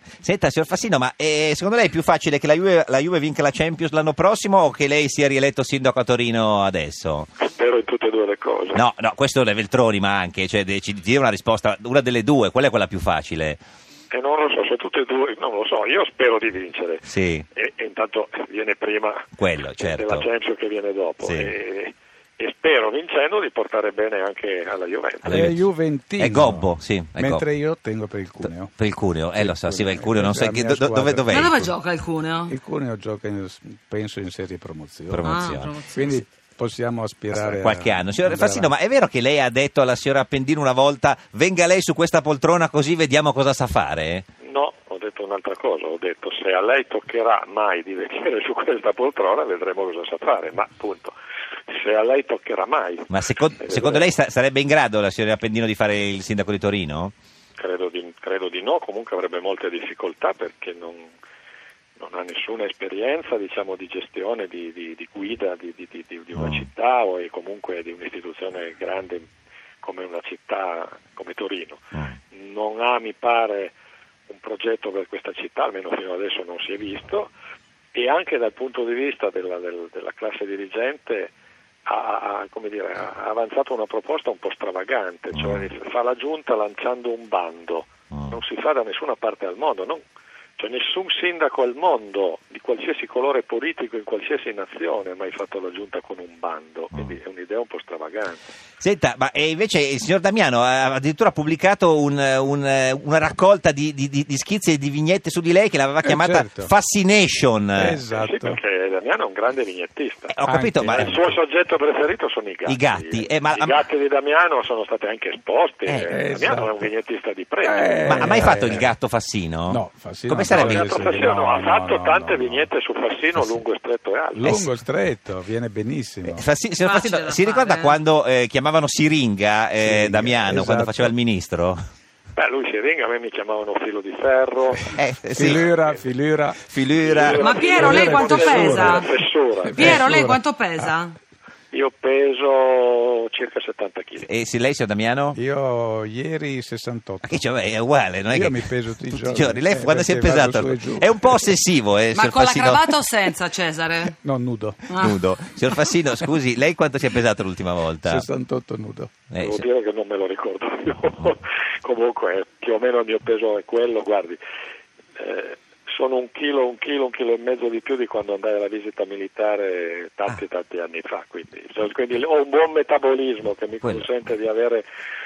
Senta, signor Fassino, ma eh, secondo lei è più facile che la Juve, la Juve vinca la Champions l'anno prossimo o che lei sia rieletto sindaco a Torino adesso? Spero in tutte e due le cose. No, no, questo è Veltroni, ma anche, cioè, de- ci dia una risposta, una delle due, qual è quella più facile? E non lo so, se tutte e due, non lo so, io spero di vincere. Sì. E, e intanto viene prima Quello, della certo. Champions che viene dopo. Sì. E, e spero vincendo di portare bene anche alla Juventus. Alla È Juve- Juventino. Ah, È gobbo, sì, è Mentre io tengo per il cuneo. Per il cuneo, eh lo so, sì, per il cuneo, non so La che- mia do- dove, squadra. dov'è? Ma il dove cuneo? gioca il cuneo? Il cuneo gioca, in- penso, in serie promozione. Promozione. Ah, promozione. Quindi possiamo aspirare a- Qualche anno. Signor andare Fassino, ma avanti. è vero che lei ha detto alla signora Appendino una volta venga lei su questa poltrona così vediamo cosa sa fare? No, ho detto un'altra cosa, ho detto se a lei toccherà mai di venire su questa poltrona vedremo cosa sa fare, ma appunto, se a lei toccherà mai. Ma seco- Eh, secondo lei sa- sarebbe in grado la signora Appendino di fare il sindaco di Torino? Credo di, credo di no, comunque avrebbe molte difficoltà perché non, non ha nessuna esperienza diciamo, di gestione, di, di- di guida di, di- di- di- di una Mm. città o e comunque di un'istituzione grande come una città come Torino. Mm. Non ha, mi pare, un progetto per questa città, almeno fino adesso non si è visto, e anche dal punto di vista della, del- della classe dirigente ha, ha- come dire, ha avanzato una proposta un po' stravagante, cioè fa la giunta lanciando un bando, Mm. non si fa da nessuna parte al mondo, non- cioè nessun sindaco al mondo di qualsiasi colore politico in qualsiasi nazione ha mai fatto la giunta con un bando, Mm. quindi è un'idea un po' stravagante. Senta, ma eh, invece il signor Damiano ha addirittura pubblicato un, eh, un- una raccolta di, di- di- di schizzi e di vignette su di lei che l'aveva Eh, chiamata certo. Fascination. Eh, Sì, Esatto. perché Damiano è un grande vignettista. Eh, ho capito, Anche, ma... Il suo soggetto preferito sono i gatti. I gatti, eh, ma- I gatti di Damiano sono stati anche esposti. Eh, Damiano esatto. è un vignettista di pregio. Eh, Ma ha mai eh, fatto eh. il gatto Fassino? No, Fassino Come no, sarebbe? Ah, deve Gatto essere- Fassino no, ha no, fatto no, tante no, no. vignette su Fassino, lungo, stretto e alto. Lungo, stretto, viene benissimo. Eh, Fassi- signor Facile Fassino, da si ricorda fare. quando eh, chiamavano Siringa eh, Siringa, Damiano quando esatto. faceva il ministro? Beh, lui si ringa, a me mi chiamavano filo di ferro. Eh, sì. Filura, filura. Filura. Ma Piero, lei quanto Fessura, pesa? fessura. Eh, Piero, lei allora. quanto pesa? Ah. Io peso circa 70 kg. E se Eh, lei, signor Damiano? Io ieri Ma 68. che cioè, è uguale, non è Io che- mi peso tutti i giorni, Lei eh, quando si è perché vado pesato su e giù. è un po' ossessivo, eh, Ma signor con la Fassino. cravatta o senza, Cesare? No, nudo. Ah. Nudo. Signor Fassino, scusi, lei quanto si è pesato l'ultima volta? 68 nudo. Eh, Devo se- dire che non me lo ricordo più. Comunque, eh, più o meno il mio peso è quello. Guardi, eh, sono un chilo, un chilo, un chilo e mezzo di più di quando andai alla visita militare Ah. tanti, tanti anni fa. Quindi, cioè, quindi ho un buon metabolismo che mi Quello. consente di, avere,